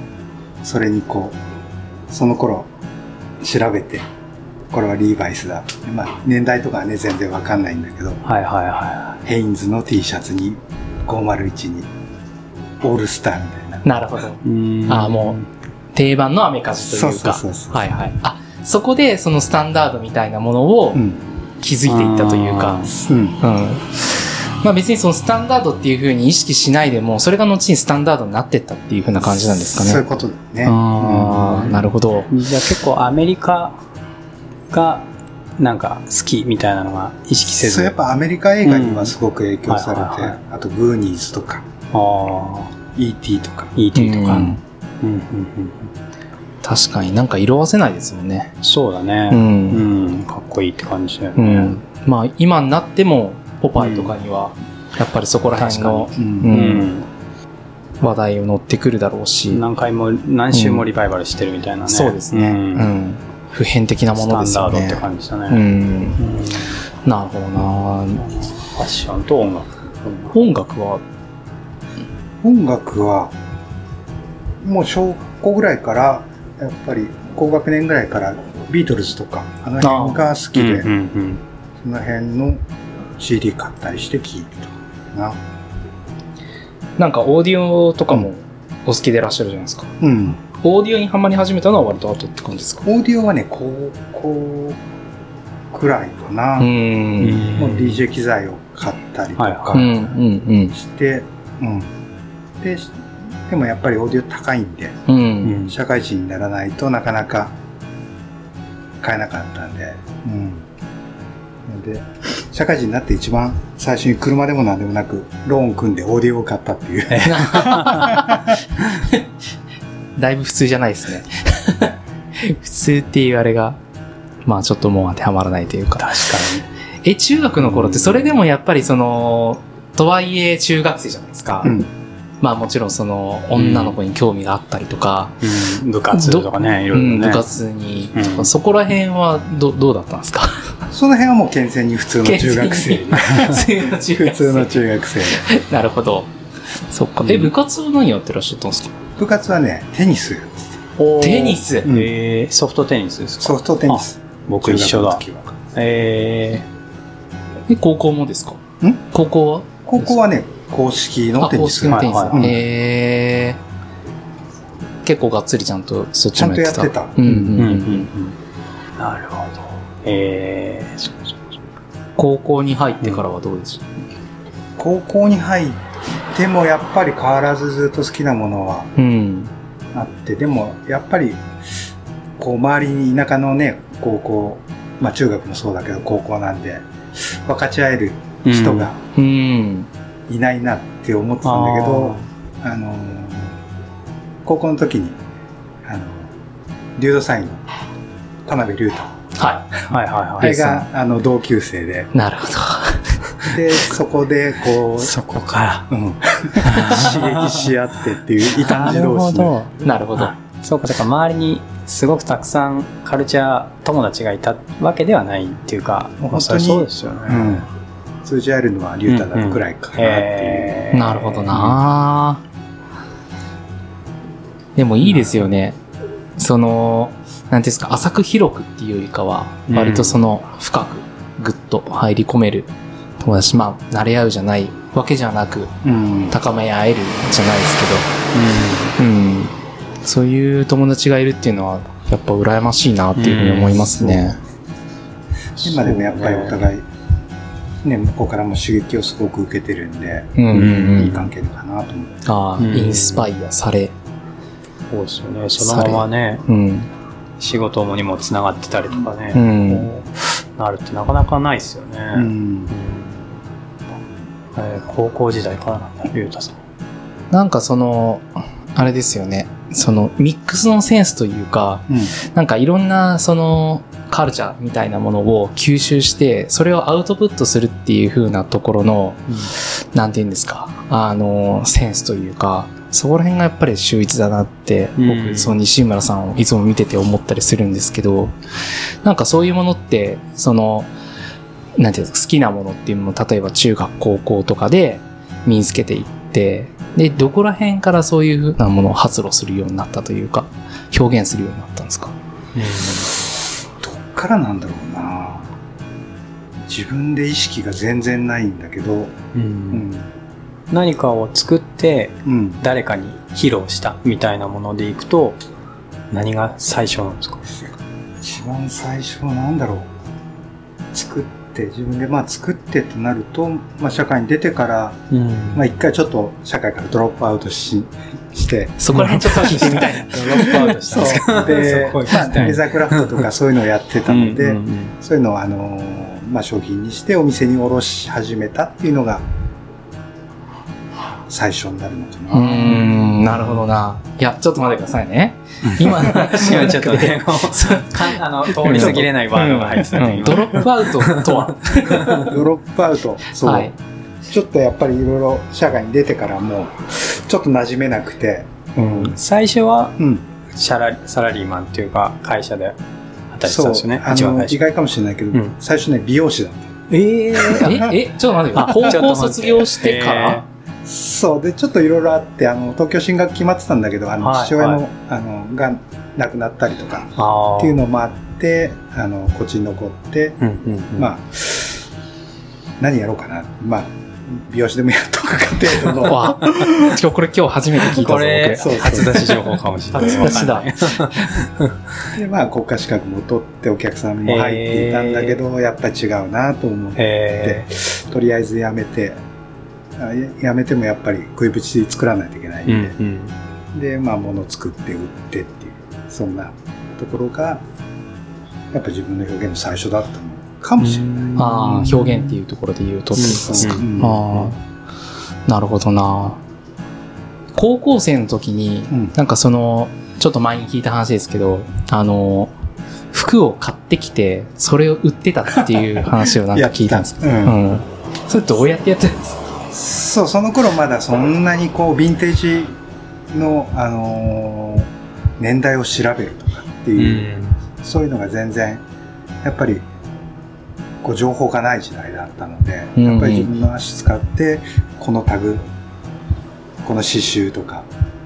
それにこう、その頃、調べて、これはリーバイスだ。まあ、年代とかはね、全然わかんないんだけど、はいはいはヘインズの T シャツに、501に、オールスターみたいな。なるほど。いうんああ、もう、定番のアメカジというか。そうそうそうそうはいはい。あ、そこで、そのスタンダードみたいなものをうん。気づいていったというか。あーうん。うん。まあ別にそのスタンダードっていう風に意識しないでも、それが後にスタンダードになってったっていう風な感じなんですかね。そういうことだね。ああ、うんなるほど。じゃあ結構アメリカがなんか好きみたいなのが意識せずそうやっぱアメリカ映画にはすごく影響さうれんはいはいはて、あとグーニーズとか、あ E.T. とか。ー ET とか、うんうんうんうん確かになんか色褪せないですもんね。そうだう。ね、うんんかっこいいって感じだようね、ん。まあ今になっても、ポパイとかには、やっぱりそこら辺のう。うんうんん話題を乗ってくるだろうし、何回も何週もリバイバルしてるみたいなね、そうですね。ううんん。普遍的なもスのタでンすダよードっねて。感じだうね、ん。うんフなるほどな。ァッションと音楽音楽は、音楽はもう小学校ぐらいからやっぱり高学年ぐらいからビートルズとかあの辺が好きで、うんうんその辺の CD 買ったりして聴いてたかななんかオーディオとかもお好きでいらっしゃるじゃないですか。うん。オーディオにハマり始めたのは割と後って感じですかオーディオはね、高校くらいかな。う。もうんんう DJ 機材を買ったりとか。はいはうん、うん、して、うん。で、しでもやっぱりオーディオ高いんで、うん。う。うんん社会人にならないとなかなか買えなかったんで、うん。で、社会人になって一番最初に車でも何でもなく、ローン組んでオーディオを買ったっていう。 だいぶ普通じゃないですね。 普通っていうあれが、まあちょっともう当てはまらないというか。確かに。え、中学の頃ってそれでもやっぱりその、とはいえ中学生じゃないですか。うん。まあもちろんその女の子に興味があったりとか、うん部活とかね、いろいろうんね。部活に、うんそこら辺はどどうだったんですかその辺はもう健全に普通の中学生。健全に普通の中普学生通の中学生。 なるほど。そっか。え、部活は何やってらっしゃったんですか部活はね、テニス。テニスうんえーソフトテニスですかソフトテニス。僕一緒だ。中学の時はええ、高校もですか高校は高校はね、公式のテニス。あ公式のテニス。はいはいはいへー結構がっつりちゃんとそっちもやってた。ちゃんとやっうてー、んうたんうんううんんうん。なるほど。えー、高校に入ってからはどうでし高校に入ってもやっぱり変わらずずっと好きなものはたうん。あってでもやっぱりこう周りに田舎のね高校、まあ、中学もそうだけど高校なんで分かち合える人がうん。いないなって思ってたんだけど、あのー高校の時にあのリュードサインの田辺龍太ははいはあいはれい。があの同級生で い。なるほど。でそこで こう、そこかうん、 刺激し合ってっていう異ら。端児同士の。なるほど。そうか、だから周りにすごくたくさんカルチャー友達がいたわけではないっていうか、もうまあ本そ当れにそうですよね。うん、通じ合えるのは竜太だくらいかなっていう、えーなるほど。な、でもいいですよね。その、なんていうんですか、浅く広くっていうよりかは、うん割とその深くぐっと入り込める友達、まあ、慣れ合うじゃないわけじゃなく、うん高め合えるじゃないですけど、うん。そういう友達がいるっていうのは、やっぱ羨ましいなっていうふうに思いますね。今でもやっぱりおい。互い、ね、向こうからも刺激をすごく受けてるんで、うん。うんうんいいうん関係かなと思って、ああ、うんインスパイアされ。そうですよね。そのままね、うん。仕事にもつながってたりとかね、うんこうなるってなかなかないですよね。うんえー高校時代からなんだ、ゆうたさん。なんかその、あれですよね。そのミックスのセンスというか、うなんかいろんなそのカルチャーみたいなものを吸収して、それをアウトプットするっていう風なところの、なんて言うんですか、あの、センスというか、そこら辺がやっぱり秀逸だなって、僕、うんその西村さんをいつも見てて思ったりするんですけど、なんかそういうものって、その、なんていうんですか、好きなものっていうのも、例えば中学、高校とかで身につけていって、で、どこら辺からそういう風なものを発露するようになったというか、表現するようになったんですかん、からなんだろうな自分で意識が全然ないんだけど、うん何かを作ってうん、誰かに披露したみたいなものでいくと何が最初なんですか一番最初はなんだろう作って自分でまあ作ってとなると、まあ、社会に出てからうんまあ、一回ちょっと社会からドロップアウトししてそこら辺ちょっと聞いてみたいな。ド ロップアウトしたんですか で そこ行きまあ、たいレザークラフトとかそういうのをやってたうんので、うんうんそういうのを、あのーまあ、商品にしてお店に卸し始めたっていうのが最初になるのかうーな。ん、なるほどな。いや、ちょっと待ってくださいね。今の話は今ちょっとね、 こうかあの通り過ぎれないワードが入ってたね、ド今ロップアウトとは。ドロップアウト、そう、はい。ちょっとやっぱりいろいろ社会に出てからもちょっと馴染めなくて、うん最初はうん、シャラサラリーマンっていうか会社で働いてたそんうですよねあ一番の最初意外かもしれないけど、うん最初ね美容師だったえええ、え、ちょっと待ってください。ちょっと待って高校卒業してからそうでちょっといろいろあってあの東京進学決まってたんだけどあの、はい父親の,、はあのが亡くなったりとかあーっていうのもあってあのこっちに残って、うんうんうんまあ何やろうかなまあ美容師でもやっとくか程度の。 わ、今日これ今日初めて聞いたぞ、これ、僕そう初出し情報かもしれない。 初出しだわかんない。で、まあ、国家資格も取ってお客さんも入っていたんだけど、やっぱり違うなと思って、えとりあえずやめて、あややめてもやっぱり食いぶち作らないといけないんー、うで、んうん。で、まあ、物作って売ってっていう、そんなところが、やっぱ自分の表現の最初だったのかもしれない。ああ、表現っていうところで言うとってことですか。うんああ、なるほどな。高校生の時に、うんなんかその、ちょっと前に聞いた話ですけど、あの、服を買ってきて、それを売ってたっていう話をなんか聞いたんですけど、 やってう。たうんそれどうやってやってたんですかそう、その頃まだそんなにこう、ヴィンテージの、あのー年代を調べるとかってういう、ん。そういうのが全然、やっぱり、こう、情報がない時代だったので、うんうんやっぱり自分の足使って、このタグ、この刺繍とか、